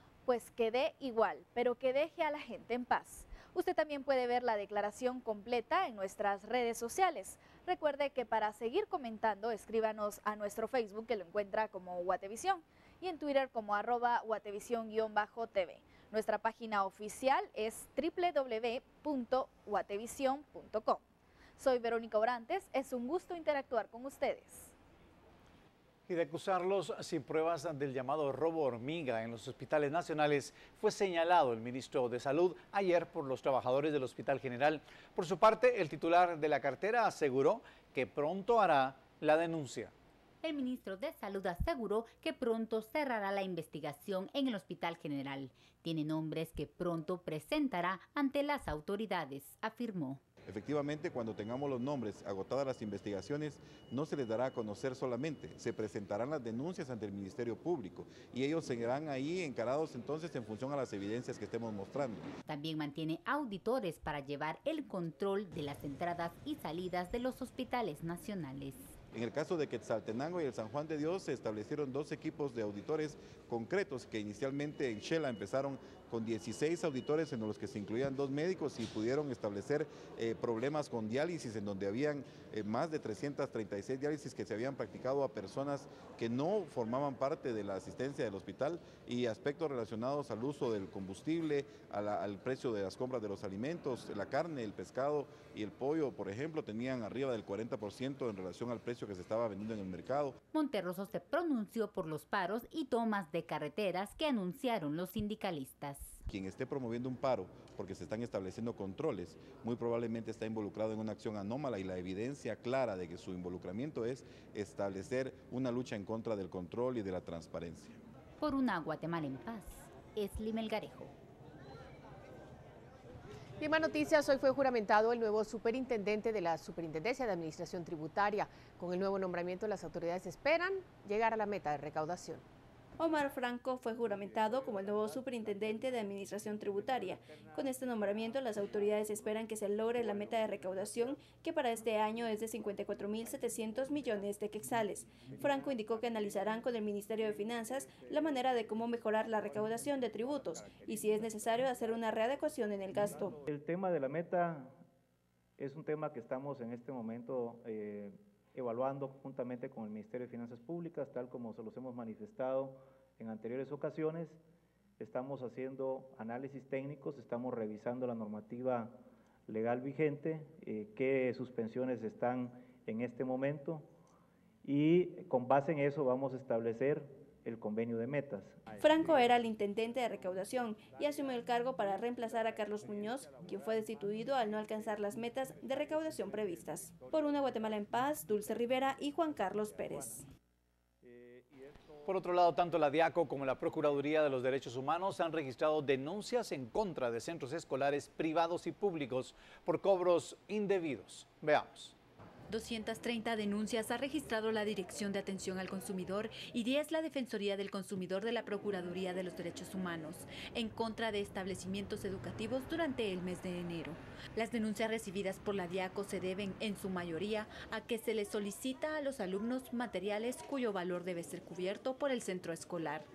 Pues quede igual, pero que deje a la gente en paz. Usted también puede ver la declaración completa en nuestras redes sociales. Recuerde que para seguir comentando, escríbanos a nuestro Facebook que lo encuentra como Guatevisión y en Twitter como arroba guatevisión-tv. Nuestra página oficial es www.guatevision.com. Soy Verónica Orantes, es un gusto interactuar con ustedes y de acusarlos sin pruebas del llamado robo hormiga en los hospitales nacionales, fue señalado el ministro de Salud ayer por los trabajadores del Hospital General. Por su parte, el titular de la cartera aseguró que pronto hará la denuncia. el ministro de Salud aseguró que pronto cerrará la investigación en el Hospital General. Tiene nombres que pronto presentará ante las autoridades, afirmó. Efectivamente, cuando tengamos los nombres, agotadas las investigaciones, no se les dará a conocer solamente, se presentarán las denuncias ante el Ministerio Público y ellos seguirán ahí encarados entonces en función a las evidencias que estemos mostrando. También mantiene auditores para llevar el control de las entradas y salidas de los hospitales nacionales. En el caso de Quetzaltenango y el San Juan de Dios se establecieron dos equipos de auditores concretos que inicialmente en Shela empezaron con 16 auditores en los que se incluían dos médicos y pudieron establecer eh, problemas con diálisis en donde habían eh, más de 336 diálisis que se habían practicado a personas que no formaban parte de la asistencia del hospital y aspectos relacionados al uso del combustible, al precio de las compras de los alimentos, la carne, el pescado y el pollo, por ejemplo, tenían arriba del 40% en relación al precio que se estaba vendiendo en el mercado. Monterroso se pronunció por los paros y tomas de carreteras que anunciaron los sindicalistas. Quien esté promoviendo un paro porque se están estableciendo controles, muy probablemente está involucrado en una acción anómala y la evidencia clara de que su involucramiento es establecer una lucha en contra del control y de la transparencia. Por una Guatemala en paz, es Melgarejo. Y más noticias, hoy fue juramentado el nuevo superintendente de la Superintendencia de Administración Tributaria. Con el nuevo nombramiento, las autoridades esperan llegar a la meta de recaudación. Omar Franco fue juramentado como el nuevo superintendente de Administración Tributaria. Con este nombramiento, las autoridades esperan que se logre la meta de recaudación, que para este año es de 54.700 millones de quetzales. Franco indicó que analizarán con el Ministerio de Finanzas la manera de cómo mejorar la recaudación de tributos y si es necesario hacer una readecuación en el gasto. El tema de la meta es un tema que estamos en este momento eh, evaluando juntamente con el Ministerio de Finanzas Públicas, tal como se los hemos manifestado en anteriores ocasiones. Estamos haciendo análisis técnicos, estamos revisando la normativa legal vigente, eh, qué suspensiones están en este momento y con base en eso vamos a establecer el convenio de metas. Franco era el intendente de recaudación y asumió el cargo para reemplazar a Carlos Muñoz, quien fue destituido al no alcanzar las metas de recaudación previstas. Por una Guatemala en paz, Dulce Rivera y Juan Carlos Pérez. Por otro lado, tanto la DIACO como la Procuraduría de los Derechos Humanos han registrado denuncias en contra de centros escolares privados y públicos por cobros indebidos. Veamos. 230 denuncias ha registrado la Dirección de Atención al Consumidor y 10 la Defensoría del Consumidor de la Procuraduría de los Derechos Humanos en contra de establecimientos educativos durante el mes de enero. Las denuncias recibidas por la DIACO se deben en su mayoría a que se les solicita a los alumnos materiales cuyo valor debe ser cubierto por el centro escolar.